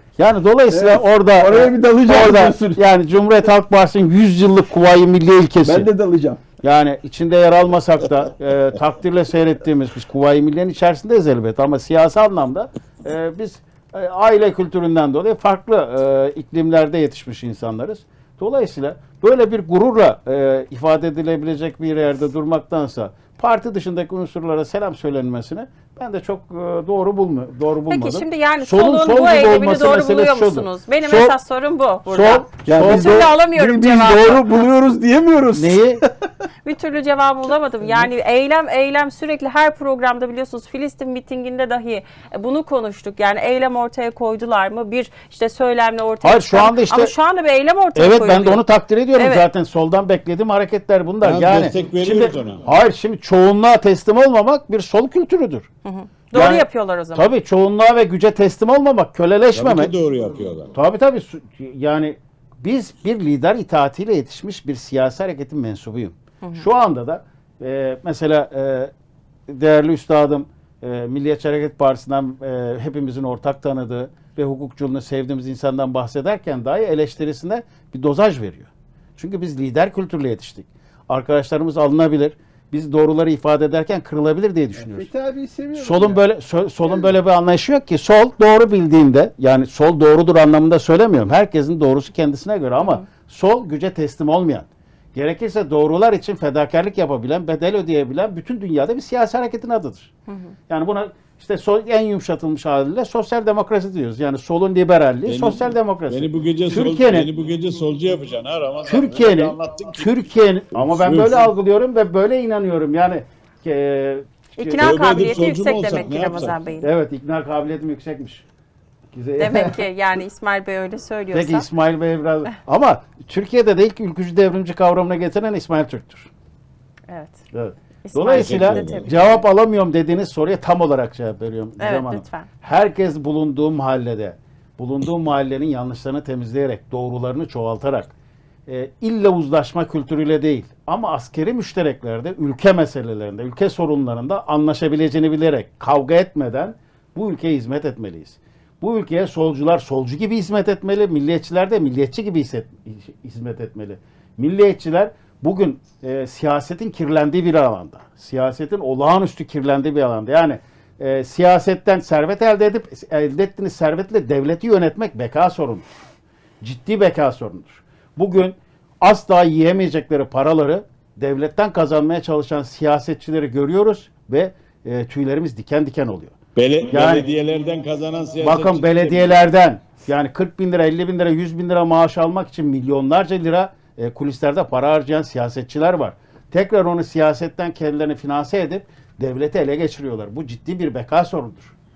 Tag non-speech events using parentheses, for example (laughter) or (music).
Yani dolayısıyla orada oraya bir dalacağım orada diyorsun. yani Cumhuriyet Halk Partisi'nin 100 yıllık kuvayi milli ilkesi. Ben de dalacağım. Yani içinde yer almasak da e, takdirle seyrettiğimiz biz Kuvayi Milliye'nin içerisindeyiz elbet ama siyasi anlamda e, biz e, aile kültüründen dolayı farklı e, iklimlerde yetişmiş insanlarız. Dolayısıyla böyle bir gururla e, ifade edilebilecek bir yerde durmaktansa parti dışındaki unsurlara selam söylenmesini ben de çok e, doğru bulmu doğru bulmadım. Peki şimdi yani Solun solun, sol bu eylemini doğru buluyor şudur. musunuz? Benim Sol- esas sorum bu burada. Sol, Yani sol- biz, doğru- alamıyorum biz cevabı. doğru buluyoruz diyemiyoruz. neyi? Bir türlü cevabı bulamadım. Yani eylem eylem sürekli her programda biliyorsunuz Filistin mitinginde dahi e, bunu konuştuk. Yani eylem ortaya koydular mı? Bir işte söylemle ortaya Hayır, şu anda işte- Ama şu anda bir eylem ortaya Evet koyuluyor. ben de onu takdir ediyorum Evet. zaten soldan beklediğim hareketler bunlar. Tamam, yani destek veriyoruz şimdi, ona. Hayır şimdi çoğunluğa teslim olmamak bir sol kültürüdür. Doğru Yani- yapıyorlar o biz bir lider itaatiyle yetişmiş bir siyasi hareketin mensubuyum. Şu anda da e, mesela e, değerli üstadım e, Milliyetçi Hareket Partisi'nden e, hepimizin ortak tanıdığı ve hukukçuluğunu sevdiğimiz insandan bahsederken dahi eleştirisine bir dozaj veriyor. Çünkü biz lider kültürle yetiştik. Arkadaşlarımız alınabilir. Biz doğruları ifade ederken kırılabilir diye düşünüyoruz. Fethi abiyi seviyorum. Solun ya. böyle so- solun böyle bir anlayışı yok ki. Sol doğru bildiğinde yani sol doğrudur anlamında söylemiyorum. Herkesin doğrusu kendisine göre ama sol güce teslim olmayan, gerekirse doğrular için fedakarlık yapabilen, bedel ödeyebilen bütün dünyada bir siyasi hareketin adıdır. Yani buna işte sol, en yumuşatılmış haliyle sosyal demokrasi diyoruz. Yani solun liberalliği, Beni- sosyal demokrasi. Beni bu gece Türkiye'nin beni bu gece solcu yapacaksın ha Ramazan. Türkiye'nin. Türkiye'nin ama ben böyle algılıyorum ve böyle inanıyorum. Yani e, İkna kabiliyeti yüksek olsak, demek ki? Ramazan Bey'in. evet ikna kabiliyetim yüksekmiş. Güzel. Demek (laughs) ki yani İsmail Bey öyle söylüyorsa. Peki İsmail Bey biraz... Ama Türkiye'de de ilk ülkücü devrimci kavramına getiren İsmail Türk'tür. Evet. Evet. İsmail Dolayısıyla tebrik cevap alamıyorum dediğiniz soruya tam olarak cevap veriyorum. Evet, Gizem Hanım. lütfen. Herkes bulunduğu mahallede, bulunduğu mahallenin yanlışlarını temizleyerek, doğrularını çoğaltarak, e, illa uzlaşma kültürüyle değil ama askeri müştereklerde, ülke meselelerinde, ülke sorunlarında anlaşabileceğini bilerek, kavga etmeden bu ülkeye hizmet etmeliyiz. Bu ülkeye solcular solcu gibi hizmet etmeli, milliyetçiler de milliyetçi gibi hizmet etmeli. Milliyetçiler bugün e, siyasetin kirlendiği bir alanda, siyasetin olağanüstü kirlendiği bir alanda. Yani e, siyasetten servet elde edip elde ettiğiniz servetle devleti yönetmek beka sorunudur. Ciddi beka sorunudur. Bugün asla yiyemeyecekleri paraları devletten kazanmaya çalışan siyasetçileri görüyoruz ve e, tüylerimiz diken diken oluyor. Bele- Yani- belediyelerden kazanan siyasetçi. Bakın belediyelerden yani 40 bin lira, 50 bin lira, 100 bin lira maaş almak için milyonlarca lira e, kulislerde para harcayan siyasetçiler var. Tekrar onu siyasetten kendilerini finanse edip devleti ele geçiriyorlar. Bu ciddi bir beka sorunudur.